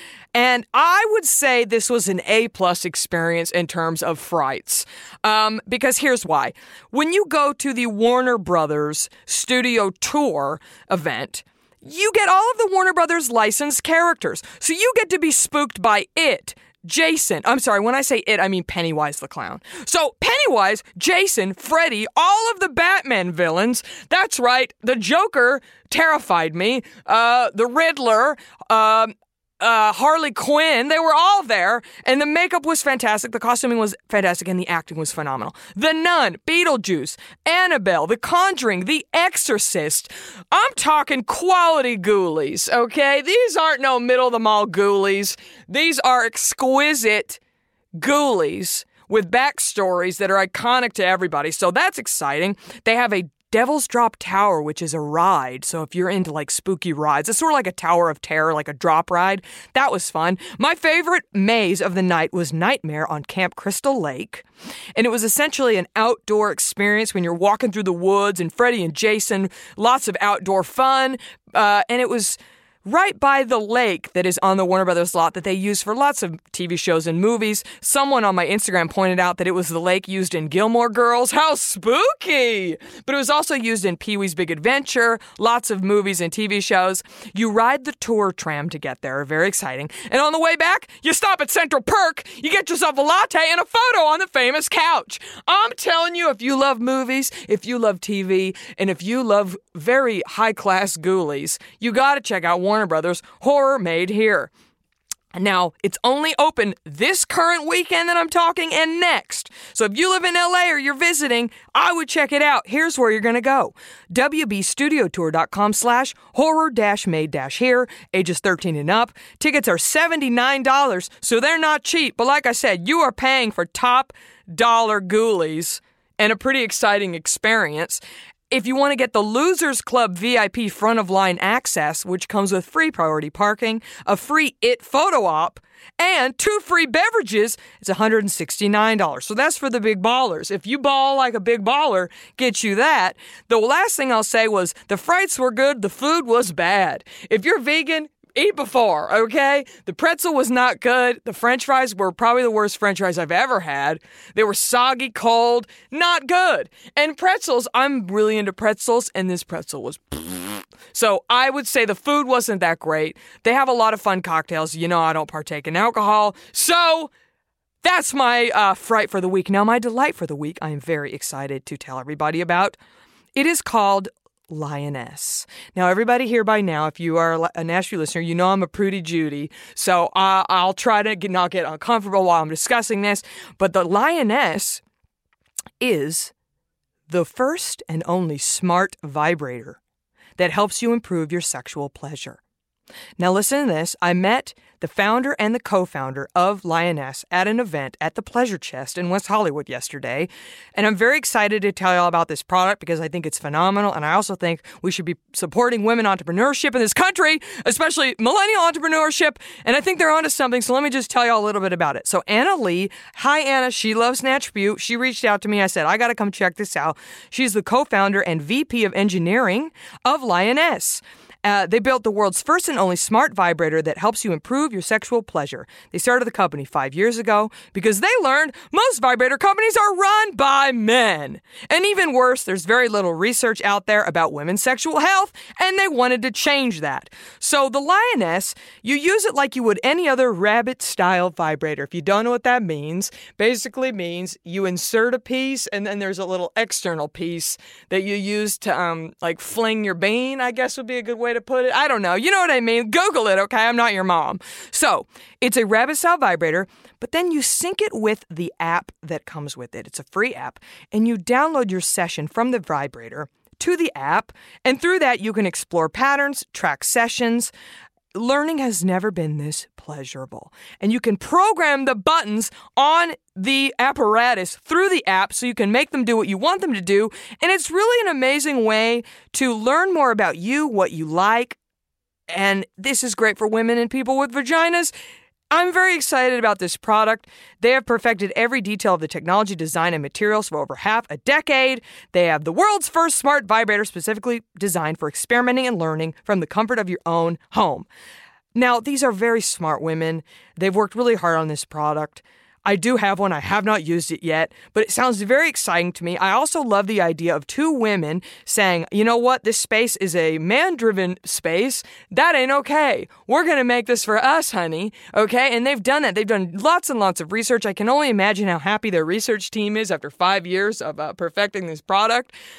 And I would say this was an A plus experience in terms of frights. Um, because here's why. When you go to the Warner Brothers studio tour event, you get all of the Warner Brothers licensed characters. So you get to be spooked by it, Jason. I'm sorry, when I say it, I mean Pennywise the clown. So Pennywise, Jason, Freddy, all of the Batman villains. That's right, the Joker terrified me. Uh, the Riddler, um, uh, Harley Quinn, they were all there, and the makeup was fantastic, the costuming was fantastic, and the acting was phenomenal. The Nun, Beetlejuice, Annabelle, The Conjuring, The Exorcist. I'm talking quality ghoulies, okay? These aren't no middle of the mall ghoulies. These are exquisite ghoulies with backstories that are iconic to everybody. So that's exciting. They have a Devil's Drop Tower, which is a ride. So if you're into like spooky rides, it's sort of like a Tower of Terror, like a drop ride. That was fun. My favorite maze of the night was Nightmare on Camp Crystal Lake. And it was essentially an outdoor experience when you're walking through the woods and Freddy and Jason, lots of outdoor fun. Uh, and it was right by the lake that is on the Warner Brothers lot that they use for lots of TV shows and movies. Someone on my Instagram pointed out that it was the lake used in Gilmore Girls. How spooky! But it was also used in Pee Wee's Big Adventure, lots of movies and TV shows. You ride the tour tram to get there, very exciting. And on the way back, you stop at Central Perk, you get yourself a latte and a photo on the famous couch. I'm telling you, if you love movies, if you love TV, and if you love very high class ghoulies, you gotta check out Warner. Warner Brothers horror made here. Now, it's only open this current weekend that I'm talking and next. So if you live in LA or you're visiting, I would check it out. Here's where you're going to go. WBStudiotour.com slash horror dash made dash here, ages 13 and up. Tickets are $79, so they're not cheap. But like I said, you are paying for top dollar ghoulies and a pretty exciting experience. If you want to get the Losers Club VIP front of line access, which comes with free priority parking, a free IT photo op, and two free beverages, it's $169. So that's for the big ballers. If you ball like a big baller, get you that. The last thing I'll say was the frights were good, the food was bad. If you're vegan, eat before, okay? The pretzel was not good. The french fries were probably the worst french fries I've ever had. They were soggy, cold, not good. And pretzels, I'm really into pretzels, and this pretzel was. So I would say the food wasn't that great. They have a lot of fun cocktails. You know, I don't partake in alcohol. So. That's my uh, fright for the week. Now, my delight for the week, I am very excited to tell everybody about. It is called Lioness. Now, everybody here by now, if you are a Nashville listener, you know I'm a prudy Judy. So uh, I'll try to get, not get uncomfortable while I'm discussing this. But the Lioness is the first and only smart vibrator that helps you improve your sexual pleasure. Now, listen to this. I met the founder and the co founder of Lioness at an event at the Pleasure Chest in West Hollywood yesterday. And I'm very excited to tell y'all about this product because I think it's phenomenal. And I also think we should be supporting women entrepreneurship in this country, especially millennial entrepreneurship. And I think they're onto something. So let me just tell y'all a little bit about it. So, Anna Lee, hi, Anna. She loves Natch Butte. She reached out to me. I said, I got to come check this out. She's the co founder and VP of engineering of Lioness. Uh, they built the world's first and only smart vibrator that helps you improve your sexual pleasure. They started the company five years ago because they learned most vibrator companies are run by men. And even worse, there's very little research out there about women's sexual health, and they wanted to change that. So the Lioness, you use it like you would any other rabbit style vibrator. If you don't know what that means, basically means you insert a piece and then there's a little external piece that you use to um, like fling your bean, I guess would be a good way to put it. I don't know. You know what I mean? Google it, okay? I'm not your mom. So it's a rabbit style vibrator, but then you sync it with the app that comes with it. It's a free app, and you download your session from the vibrator to the app, and through that, you can explore patterns, track sessions. Learning has never been this pleasurable. And you can program the buttons on the apparatus through the app so you can make them do what you want them to do. And it's really an amazing way to learn more about you, what you like. And this is great for women and people with vaginas. I'm very excited about this product. They have perfected every detail of the technology, design, and materials for over half a decade. They have the world's first smart vibrator specifically designed for experimenting and learning from the comfort of your own home. Now, these are very smart women. They've worked really hard on this product. I do have one. I have not used it yet, but it sounds very exciting to me. I also love the idea of two women saying, you know what, this space is a man driven space. That ain't okay. We're going to make this for us, honey. Okay. And they've done that. They've done lots and lots of research. I can only imagine how happy their research team is after five years of uh, perfecting this product.